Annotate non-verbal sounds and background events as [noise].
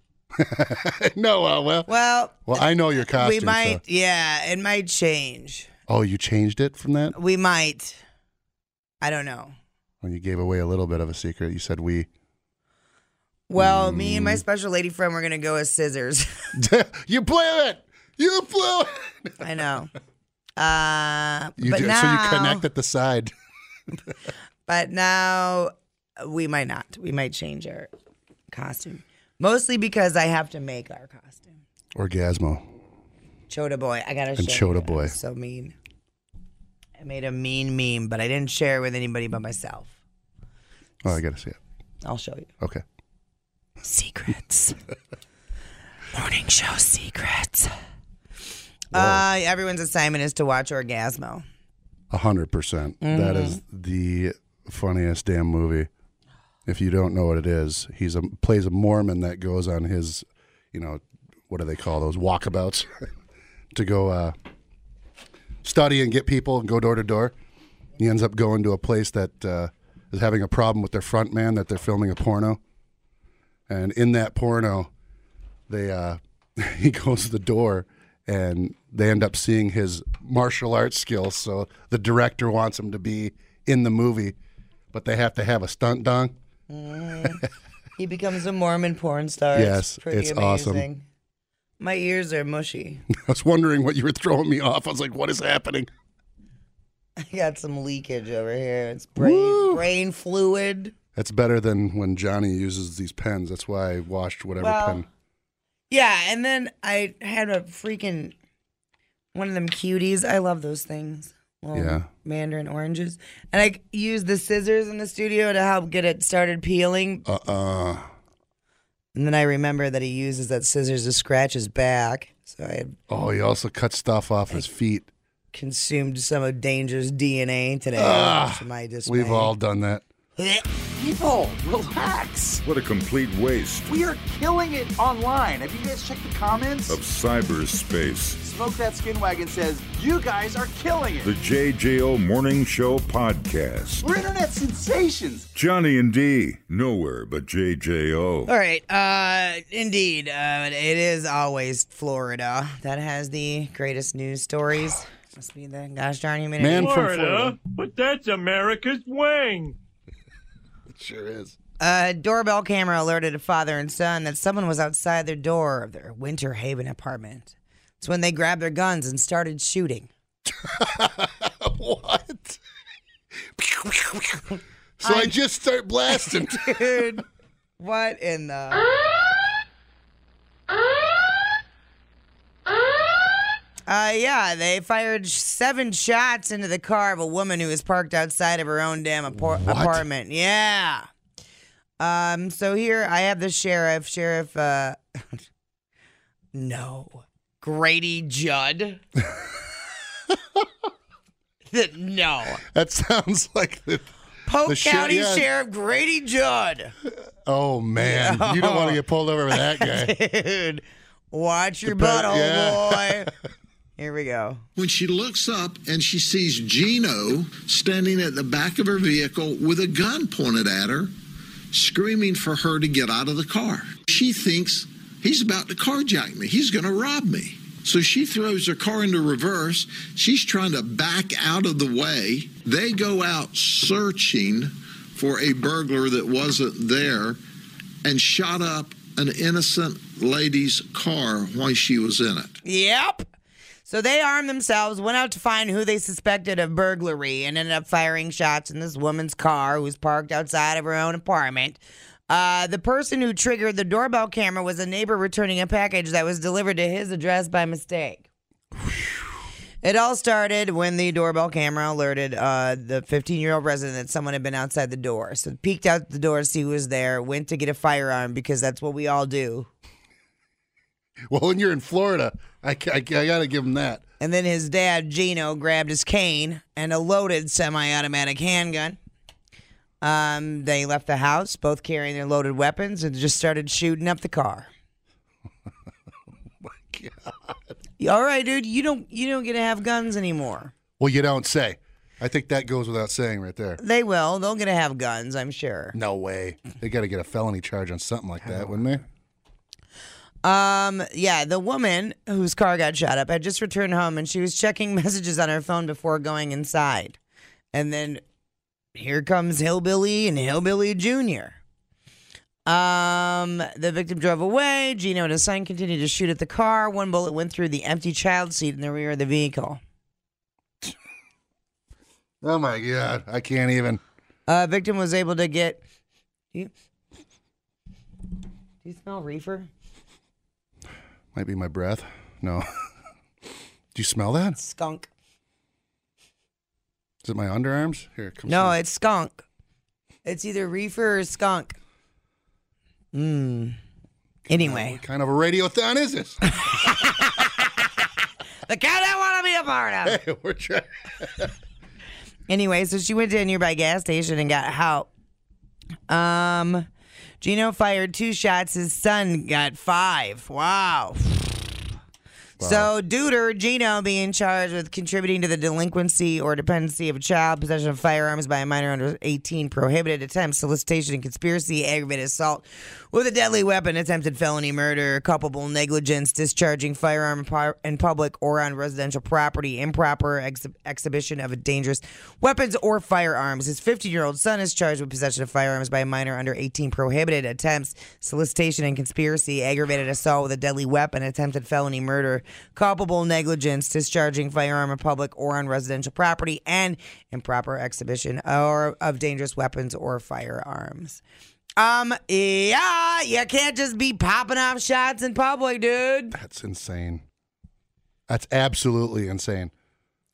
no, uh, well, well, well, I know your [laughs] costume. we so- might, yeah, it might change. Oh, you changed it from that. We might. I don't know. Well, you gave away a little bit of a secret. You said we. [laughs] Well, me and my Mm. special lady friend, we're going to go as scissors. [laughs] you blew it. You blew it. [laughs] I know. Uh, You but do- now, so you connect at the side. But now uh, we might not. We might change our costume. Mostly because I have to make our costume. Orgasmo. Chota Boy. I got to And show Chota you. Boy. I'm So mean. I made a mean meme, but I didn't share it with anybody but myself. Oh, I gotta see it. I'll show you. Okay. Secrets. [laughs] Morning show secrets. Uh, everyone's assignment is to watch Orgasmo. A hundred percent. That is the funniest damn movie. If you don't know what it is, he's a plays a Mormon that goes on his, you know, what do they call those walkabouts, [laughs] to go uh, study and get people and go door to door. He ends up going to a place that uh, is having a problem with their front man that they're filming a porno, and in that porno, they uh, [laughs] he goes to the door and they end up seeing his martial arts skills. So the director wants him to be in the movie, but they have to have a stunt dong. He becomes a Mormon porn star. Yes, it's, pretty it's awesome. amazing. My ears are mushy. [laughs] I was wondering what you were throwing me off. I was like, what is happening? I got some leakage over here. It's brain brain fluid. That's better than when Johnny uses these pens. That's why I washed whatever Well- pen. Yeah, and then I had a freaking one of them cuties. I love those things. Little Yeah. Mandarin oranges. And I used the scissors in the studio to help get it started peeling. Uh uh And then I remember that he uses that scissors to scratch his back. So I had Oh, he also cut stuff off his feet. consumed some of Danger's DNA today. to my dismay. Ah, We've all done that. People, relax. What a complete waste We are killing it online. Have you guys checked the comments? of cyberspace. Smoke That Skin Wagon says, You guys are killing it. The JJO Morning Show Podcast. We're internet sensations. Johnny and D, nowhere but JJO. All right. Uh, indeed, uh, it is always Florida that has the greatest news stories. Must be the gosh darn humanity. Man from Florida. But that's America's wing. It sure is. A Uh, doorbell camera alerted a father and son that someone was outside their door of their Winter Haven apartment. It's when they grabbed their guns and started shooting. [laughs] what? so I just start blasting. Dude, what in the? Uh, yeah, they fired sh- seven shots into the car of a woman who was parked outside of her own damn apor- apartment. Yeah. Um. So here I have the sheriff. Sheriff. Uh. [laughs] no, Grady [laughs] Judd. [laughs] Th- no, That sounds like the. Polk The sher- County yeah. Sheriff Grady Judd. Oh man, you don't want to get pulled over with that [laughs] guy. Dude, watch your Depend- butthole, yeah. boy. Here we go. when she looks up and she sees Gino standing at the back of her vehicle with a gun pointed at her, screaming for her to get out of the car. She thinks he's about to carjack me, he's going to rob me. So she throws her car into reverse. She's trying to back out of the way. They go out searching for a burglar that wasn't there and shot up an innocent lady's car while she was in it. Yep. So they armed themselves, went out to find who they suspected of burglary, and ended up firing shots in this woman's car who was parked outside of her own apartment. Uh, the person who triggered the doorbell camera was a neighbor returning a package that was delivered to his address by mistake. It all started when the doorbell camera alerted uh, the 15 year old resident that someone had been outside the door. So peeked out the door to see who was there, went to get a firearm because that's what we all do. Well, when you're in Florida, I, ca- I, ca- I got to give him that. And then his dad, Gino, grabbed his cane and a loaded semi automatic handgun. Um, they left the house, both carrying their loaded weapons, and just started shooting up the car. Yeah, All right, dude, you don't you don't get to have guns anymore. Well, you don't say. I think that goes without saying right there. They will. They'll get to have guns, I'm sure. No way. They got to get a felony charge on something like that, wouldn't they? Um, yeah, the woman whose car got shot up had just returned home and she was checking [laughs] messages on her phone before going inside. And then here comes Hillbilly and Hillbilly Jr. Um, the victim drove away. Gino and his son continued to shoot at the car. One bullet went through the empty child seat in the rear of the vehicle. Oh my god, I can't even. Uh, victim was able to get. Do you, do you smell reefer? Might be my breath. No. [laughs] Do you smell that? Skunk. Is it my underarms? Here, come. No, smell. it's skunk. It's either reefer or skunk. Mmm. Anyway, What kind of a radiothon is this? the kind I want to be a part of. hey, [laughs] we're trying. Anyway, so she went to a nearby gas station and got help. Um, Gino fired two shots. His son got five. Wow. So, Deuter, Gino being charged with contributing to the delinquency or dependency of a child, possession of firearms by a minor under 18, prohibited attempt, solicitation and conspiracy, aggravated assault with a deadly weapon, attempted felony murder, culpable negligence, discharging firearm pu- in public or on residential property, improper ex- exhibition of a dangerous weapons or firearms. His 15 year old son is charged with possession of firearms by a minor under 18, prohibited attempts, solicitation and conspiracy, aggravated assault with a deadly weapon, attempted felony murder, culpable negligence, discharging firearm in public or on residential property, and improper exhibition or of dangerous weapons or firearms. Um, yeah, you can't just be popping off shots in public, dude. That's insane. That's absolutely insane.